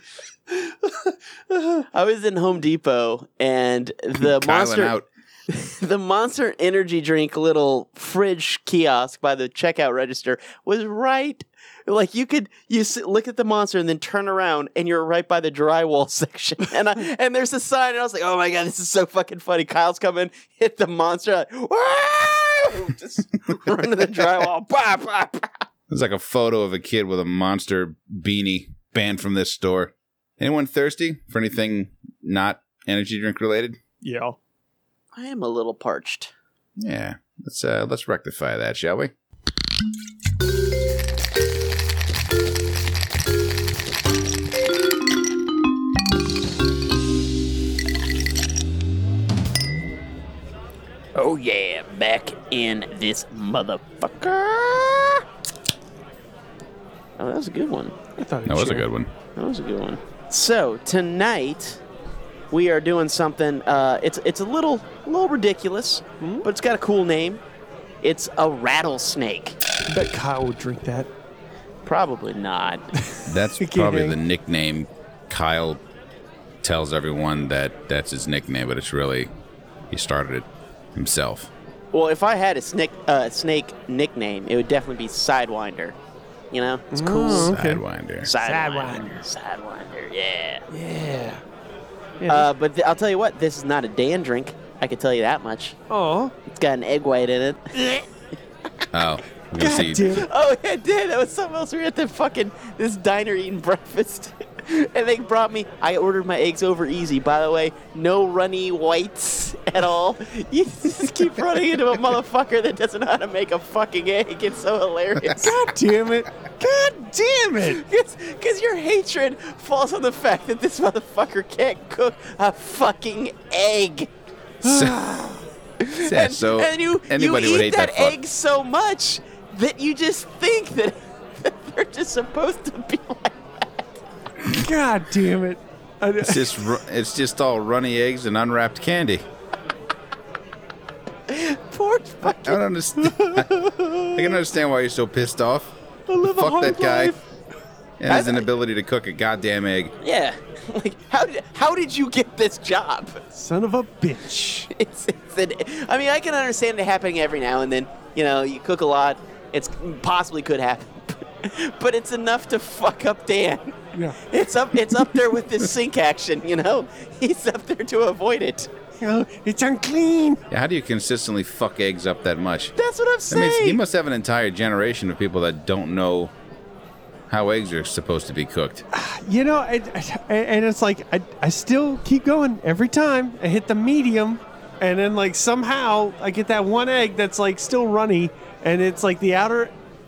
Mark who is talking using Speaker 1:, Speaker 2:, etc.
Speaker 1: I was in Home Depot and the
Speaker 2: Kylan
Speaker 1: monster
Speaker 2: out.
Speaker 1: the monster energy drink little fridge kiosk by the checkout register was right like you could you s look at the monster and then turn around and you're right by the drywall section and I, and there's a sign and I was like oh my god this is so fucking funny Kyle's coming hit the monster like, "Wow!" just run to the drywall bah, bah, bah.
Speaker 2: It's like a photo of a kid with a monster beanie banned from this store. Anyone thirsty for anything not energy drink related?
Speaker 3: yeah.
Speaker 1: I am a little parched
Speaker 2: Yeah. Let's uh let's rectify that, shall we?
Speaker 1: Oh yeah, back in this motherfucker. Oh, that was a good one.
Speaker 3: I thought
Speaker 2: That was a good one.
Speaker 1: That was a good one. So tonight we are doing something. Uh, it's it's a little little ridiculous, but it's got a cool name. It's a rattlesnake.
Speaker 3: I bet Kyle would drink that.
Speaker 1: Probably not.
Speaker 2: That's
Speaker 3: Kidding.
Speaker 2: probably the nickname Kyle tells everyone that that's his nickname, but it's really he started it himself.
Speaker 1: well, if I had a snake uh, snake nickname, it would definitely be Sidewinder. You know, it's cool.
Speaker 3: Mm. Okay.
Speaker 2: Sidewinder.
Speaker 1: Hmm. Sidewinder. Sidewinder. Yeah.
Speaker 3: Yeah.
Speaker 1: Uh, but th- I'll tell you what, this is not a Dan drink. I can tell you that much.
Speaker 3: Oh.
Speaker 1: It's got an egg white in it.
Speaker 2: Oh, I'm gonna
Speaker 3: God
Speaker 2: see.
Speaker 3: damn it.
Speaker 1: oh, yeah, it did. That was something else. We were at the fucking this diner eating breakfast, and they brought me. I ordered my eggs over easy. By the way, no runny whites at all. You just keep running into a motherfucker that doesn't know how to make a fucking egg. It's so hilarious.
Speaker 3: God damn it. God damn it.
Speaker 1: Because your hatred falls on the fact that this motherfucker can't cook a fucking egg.
Speaker 2: Yeah, so
Speaker 1: and you,
Speaker 2: anybody
Speaker 1: you
Speaker 2: would
Speaker 1: eat
Speaker 2: hate
Speaker 1: that,
Speaker 2: that fuck.
Speaker 1: egg so much that you just think that, that they're just supposed to be like
Speaker 3: God damn it. I,
Speaker 2: It's just ru- it's just all runny eggs and unwrapped candy.
Speaker 1: poor
Speaker 2: I
Speaker 1: fucking
Speaker 2: don't understand. I can understand why you're so pissed off.
Speaker 3: I live a
Speaker 2: Fuck
Speaker 3: hard
Speaker 2: that guy
Speaker 3: life.
Speaker 2: and his inability to cook a goddamn egg.
Speaker 1: yeah. Like how did, how did you get this job?
Speaker 3: Son of a bitch.
Speaker 1: It's, it's an, I mean, I can understand it happening every now and then. You know, you cook a lot. It's possibly could happen, but it's enough to fuck up Dan.
Speaker 3: Yeah.
Speaker 1: It's up. It's up there with this sink action. You know, he's up there to avoid it.
Speaker 3: Oh, it's unclean.
Speaker 2: Yeah, How do you consistently fuck eggs up that much?
Speaker 1: That's what I'm
Speaker 2: That means
Speaker 1: saying.
Speaker 2: he must have an entire generation of people that don't know how eggs are supposed to be cooked.
Speaker 3: You know, it, it- and it's like I, I still keep going every time. I hit the medium, and then like somehow I get that one egg that's like still runny, and it's like the outer